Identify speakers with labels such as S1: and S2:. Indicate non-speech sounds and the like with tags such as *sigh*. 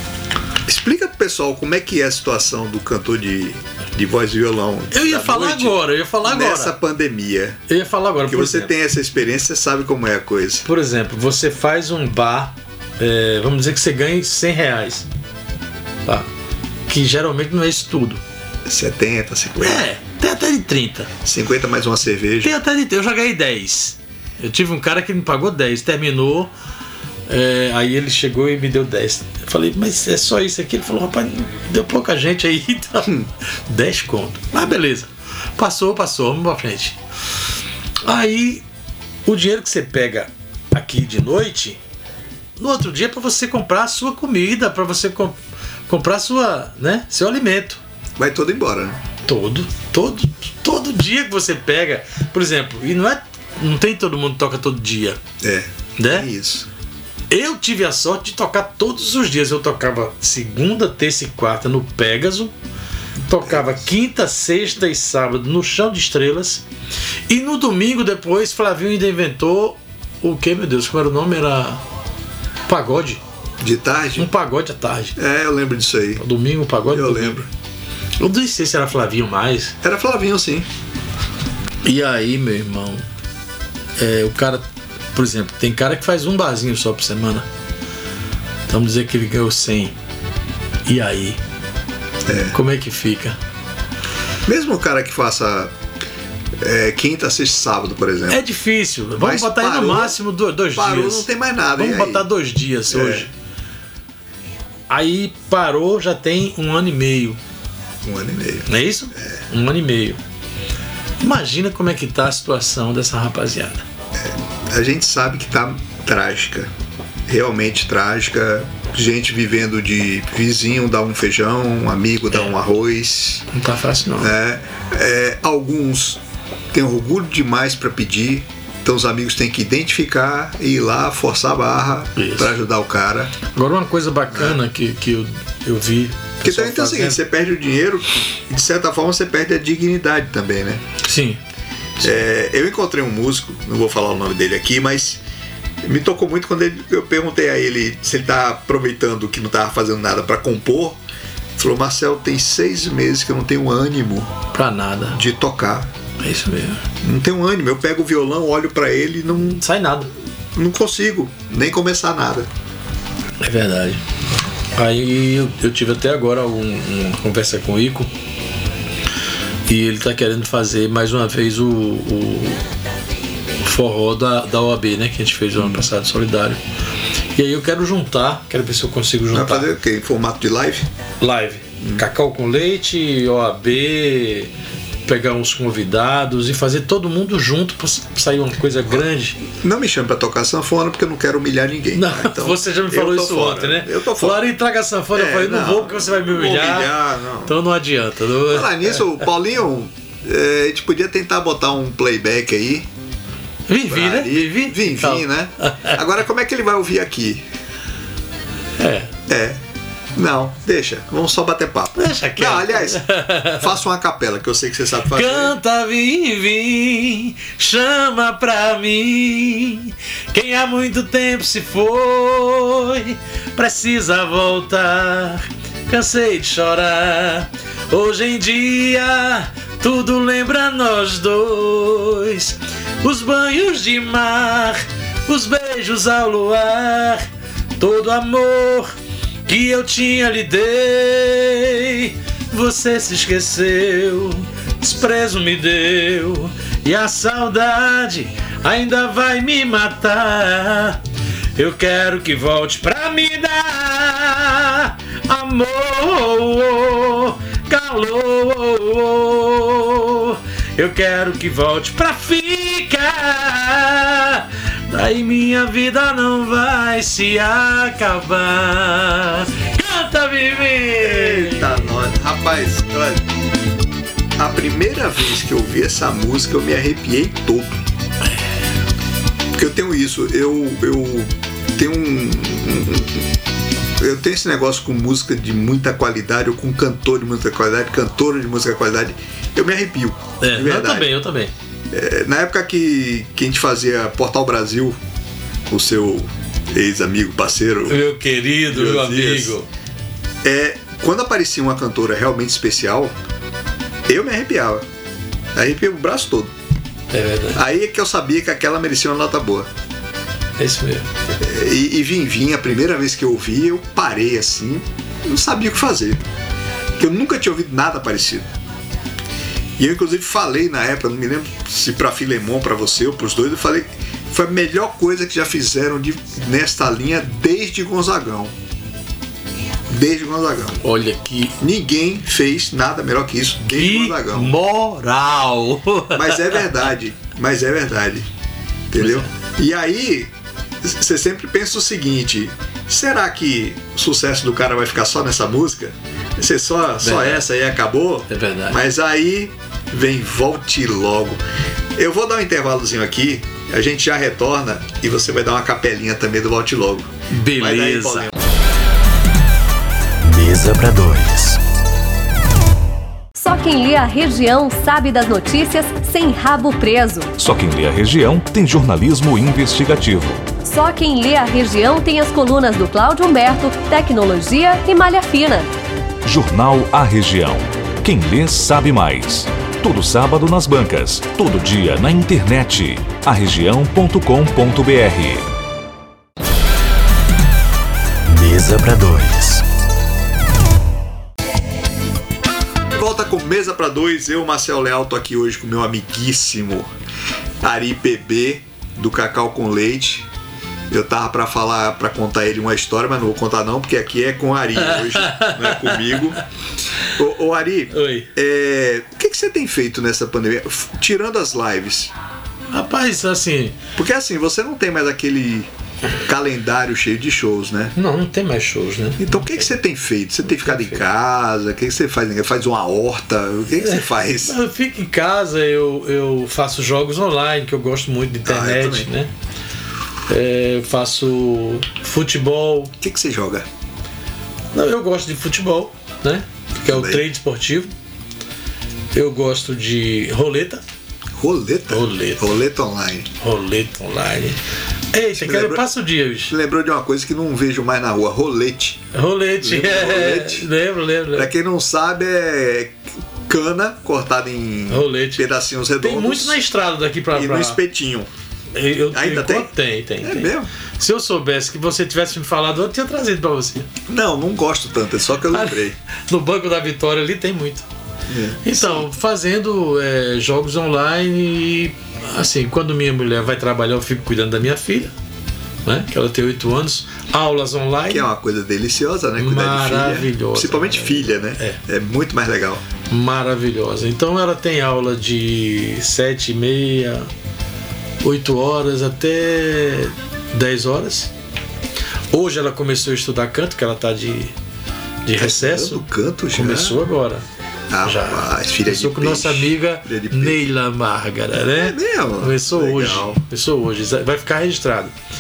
S1: Explica pro pessoal como é que é a situação do cantor de, de voz e violão.
S2: Eu ia
S1: da
S2: falar
S1: noite
S2: agora, eu ia falar agora.
S1: Nessa pandemia.
S2: Eu ia falar agora,
S1: Porque
S2: por
S1: você
S2: exemplo.
S1: tem essa experiência, você sabe como é a coisa.
S2: Por exemplo, você faz um bar, é, vamos dizer que você ganhe 100 reais. Tá? Que geralmente não é isso tudo.
S1: 70, 50.
S2: É, tem até de 30.
S1: 50 mais uma cerveja.
S2: Tem até de 30. Eu já ganhei 10. Eu tive um cara que me pagou 10, terminou. é, aí ele chegou e me deu 10. Eu falei, mas é só isso aqui? Ele falou, rapaz, deu pouca gente aí, *laughs* então 10 conto. Mas beleza. Passou, passou, vamos pra frente. Aí o dinheiro que você pega aqui de noite, no outro dia é para você comprar a sua comida, para você com- comprar sua, né, seu alimento.
S1: Vai todo embora, né?
S2: Todo, todo, todo dia que você pega, por exemplo, e não é, não tem todo mundo que toca todo dia,
S1: É.
S2: né?
S1: É isso.
S2: Eu tive a sorte de tocar todos os dias. Eu tocava segunda, terça e quarta no Pégaso, tocava quinta, sexta e sábado no Chão de Estrelas. E no domingo depois, Flavinho ainda inventou o que, meu Deus? Como era o nome? Era pagode.
S1: De
S2: Um
S1: tarde?
S2: pagode à tarde.
S1: É, eu lembro disso aí.
S2: Domingo, pagode.
S1: Eu
S2: domingo.
S1: lembro.
S2: Eu não sei se era Flavinho mais.
S1: Era Flavinho, sim.
S2: E aí, meu irmão, é, o cara, por exemplo, tem cara que faz um barzinho só por semana. Vamos dizer que ele ganhou 100. E aí?
S1: É.
S2: Como é que fica?
S1: Mesmo o cara que faça é, quinta, sexta e sábado, por exemplo.
S2: É difícil. Vamos
S1: Mas
S2: botar aí
S1: parou-
S2: no máximo do- dois,
S1: parou,
S2: dias.
S1: não tem mais nada,
S2: Vamos
S1: e aí? É.
S2: botar dois dias hoje. Aí parou, já tem um ano e meio.
S1: Um ano e meio.
S2: Não é isso? Um ano e meio. Imagina como é que tá a situação dessa rapaziada.
S1: A gente sabe que tá trágica. Realmente trágica. Gente vivendo de vizinho dá um feijão, um amigo dá um arroz.
S2: Não tá fácil não.
S1: né? É, alguns têm orgulho demais para pedir. Então os amigos têm que identificar e ir lá forçar a barra
S2: Isso.
S1: para ajudar o cara.
S2: Agora uma coisa bacana que, que eu, eu vi.
S1: Porque também tem o seguinte, você perde o dinheiro e de certa forma você perde a dignidade também, né?
S2: Sim.
S1: É, eu encontrei um músico, não vou falar o nome dele aqui, mas me tocou muito quando ele- eu perguntei a ele se ele tá aproveitando que não tava fazendo nada para compor. Ele Falou, Marcel, tem seis meses que eu não tenho ânimo
S2: Pra nada.
S1: de tocar.
S2: É isso mesmo.
S1: Não tenho ânimo. Eu pego o violão, olho para ele e não,
S2: Não sai nada.
S1: não consigo nem começar nada.
S2: É verdade. Aí eu, eu tive até agora um- uma conversa com o Ico. E ele tá querendo fazer mais uma vez o, o forró da, da OAB, né? Que a gente fez o ano passado, solidário. E aí eu quero juntar, quero ver se eu consigo
S1: Vai
S2: juntar.
S1: fazer o quê? Em formato de live?
S2: live. Cacau com leite, OAB, pegar uns convidados e fazer todo mundo junto pra sair uma coisa grande.
S1: Não me chame para tocar sanfona porque eu *laughs* não quero humilhar ninguém.
S2: Não,
S1: tá? Então,
S2: você já me
S1: eu
S2: falou
S1: tô
S2: isso
S1: fora.
S2: ontem, né?
S1: Eu tô fora.
S2: Falaram, "Ih, traga a sanfona, eu
S1: É,
S2: falei, não,
S1: não,
S2: vou porque você vai me
S1: não vou
S2: humilhar.
S1: humilhar, não.
S2: Então não adianta. não-
S1: Falar nisso, Paulinho, é, a gente podia tentar botar um playback aí.
S2: Vivi, né?
S1: Ali.
S2: Vivi?
S1: Vim,
S2: Então,
S1: vim,
S2: *laughs*
S1: né? Agora, como é que ele vai ouvir aqui?
S2: É.
S1: É. Não, deixa. Vamos só bater papo.
S2: Deixa quieto.
S1: Não,
S2: *laughs*
S1: aliás, faça uma capela, que eu sei que você sabe fazer.
S2: Canta, Vivi, chama pra mim. Quem há muito tempo se foi, precisa voltar. Cansei de chorar. Hoje em dia, tudo lembra nós dois. Os banhos de mar, os beijos ao luar, todo amor que eu tinha lhe dei. Você se esqueceu, desprezo me deu, e a saudade ainda vai me matar. Eu quero que volte pra me dar amor, calor. Eu quero que volte pra ficar. Daí minha vida não vai se acabar. Canta, Vivi!
S1: Eita, nós. Rapaz, olha. A primeira vez que eu vi essa música, eu me arrepiei todo. Porque eu tenho isso, eu, eu tenho um, um- Eu tenho esse negócio com música de muita qualidade, ou com cantor de muita qualidade, cantora de música de qualidade. Eu me arrepio. de
S2: É, eu
S1: verdade.
S2: também, eu também.
S1: É, na época que, que a gente fazia Portal Brasil, o seu ex-amigo, parceiro.
S2: Meu querido, meu
S1: Meus dias.
S2: amigo.
S1: é, quando aparecia uma cantora realmente especial, eu me arrepiava. Arrepiava o braço todo.
S2: É verdade,
S1: Aí é que eu sabia que aquela merecia uma nota boa.
S2: é isso mesmo.
S1: E, e vim, vim, a primeira vez que eu ouvi, eu parei assim, não sabia o que fazer. Porque eu nunca tinha ouvido nada parecido. E eu, inclusive, falei na época, não me lembro se pra Filemon, pra você ou pros dois, eu falei que foi a melhor coisa que já fizeram de- nesta linha desde Gonzagão. Desde Gonzagão.
S2: Olha que,
S1: Ninguém fez nada melhor que isso desde o
S2: que
S1: Gonzagão.
S2: moral.
S1: Mas é verdade. Mas é verdade. Entendeu? E aí, você sempre pensa o seguinte: será que o sucesso do cara vai ficar só nessa música? Vai ser só, só
S2: Verdade.
S1: essa e acabou?
S2: É verdade.
S1: Mas aí vem volte logo. Eu vou dar um intervalozinho aqui, a gente já retorna e você vai dar uma capelinha também do volte logo. Vai daí,
S2: Beleza.
S1: Paulinho.
S3: Mesa para dois.
S4: Só quem lê a região sabe das notícias sem rabo preso.
S5: Só quem lê a região tem jornalismo investigativo.
S4: Só quem lê a região tem as colunas do Cláudio Humberto, Tecnologia e Malha Fina.
S5: Jornal A Região. Quem lê sabe mais. Todo sábado nas bancas, todo dia na internet. aregião.com.br.
S3: Mesa para dois.
S1: Volta com Mesa para Dois. Eu, Marcel Leal, tô aqui hoje com meu amiguíssimo Ari PB, do Cacau com Leite. Eu tava para falar, para contar ele uma história, mas não vou contar não, porque aqui é com o Ari hoje, *laughs* não é comigo. Ô, ô, Ari,
S2: Oi.
S1: é, o que, que você tem feito nessa pandemia? F- Tirando as lives.
S2: Rapaz, assim,
S1: Porque assim, você não tem mais aquele calendário cheio de shows, né?
S2: não, não tem mais shows, né?
S1: Então o que, que você tem feito? É. Você tem ficado em casa? O que, que você faz? Faz uma horta? O que, que você faz?
S2: Eu fico em casa, eu, eu faço jogos online, que eu gosto muito de
S1: Ah, eu
S2: internet,
S1: também.
S2: né? É, eu faço futebol.
S1: O que, que você joga?
S2: Não, eu gosto de futebol, né? Que é o
S1: Também.
S2: trade esportivo. Eu gosto de roleta.
S1: Roleta?
S2: Roleta.
S1: Roleta online.
S2: Roleta online. Eita, cara, eu
S1: lembra-
S2: passo dias.
S1: Você lembrou de uma coisa que não vejo mais na rua, rolete.
S2: Rolete.
S1: Lembra
S2: *laughs* é,
S1: rolete?
S2: lembro, lembro.
S1: Pra
S2: lembro.
S1: quem não sabe, é cana cortada em
S2: Rolete.
S1: pedacinhos redondos.
S2: Tem muito na estrada daqui pra.
S1: E
S2: pra...
S1: no espetinho.
S2: Eu, eu-
S1: Ainda tem?
S2: Tem, tem.
S1: É
S2: tem.
S1: mesmo?
S2: Se eu soubesse que você tivesse me falado, eu tinha trazido pra você.
S1: Não, não gosto tanto, é só que eu
S2: Ah,
S1: lembrei.
S2: No Banco da Vitória ali tem muito. Então, fazendo é, jogos online e assim, quando minha mulher vai trabalhar, eu fico cuidando da minha filha, né? Que ela tem 8 anos, aulas online.
S1: Que é uma coisa deliciosa, né? Cuidar de filha.
S2: Maravilhosa.
S1: Principalmente filha, né? É. muito mais legal.
S2: maravilhosa. Então ela tem aula de 7 e meia, 8 horas até 10 horas. Hoje ela começou a estudar canto, que ela tá de, de recesso.
S1: Do canto já.
S2: É Começou agora.
S1: Ah,
S2: Já.
S1: Rapaz, filha
S2: Começou
S1: de
S2: com
S1: peixe.
S2: nossa amiga
S1: Filha de peixe.
S2: Neila Márgara, né?
S1: É mesmo?
S2: Começou
S1: Legal.
S2: hoje. Começou hoje. Vai ficar registrado.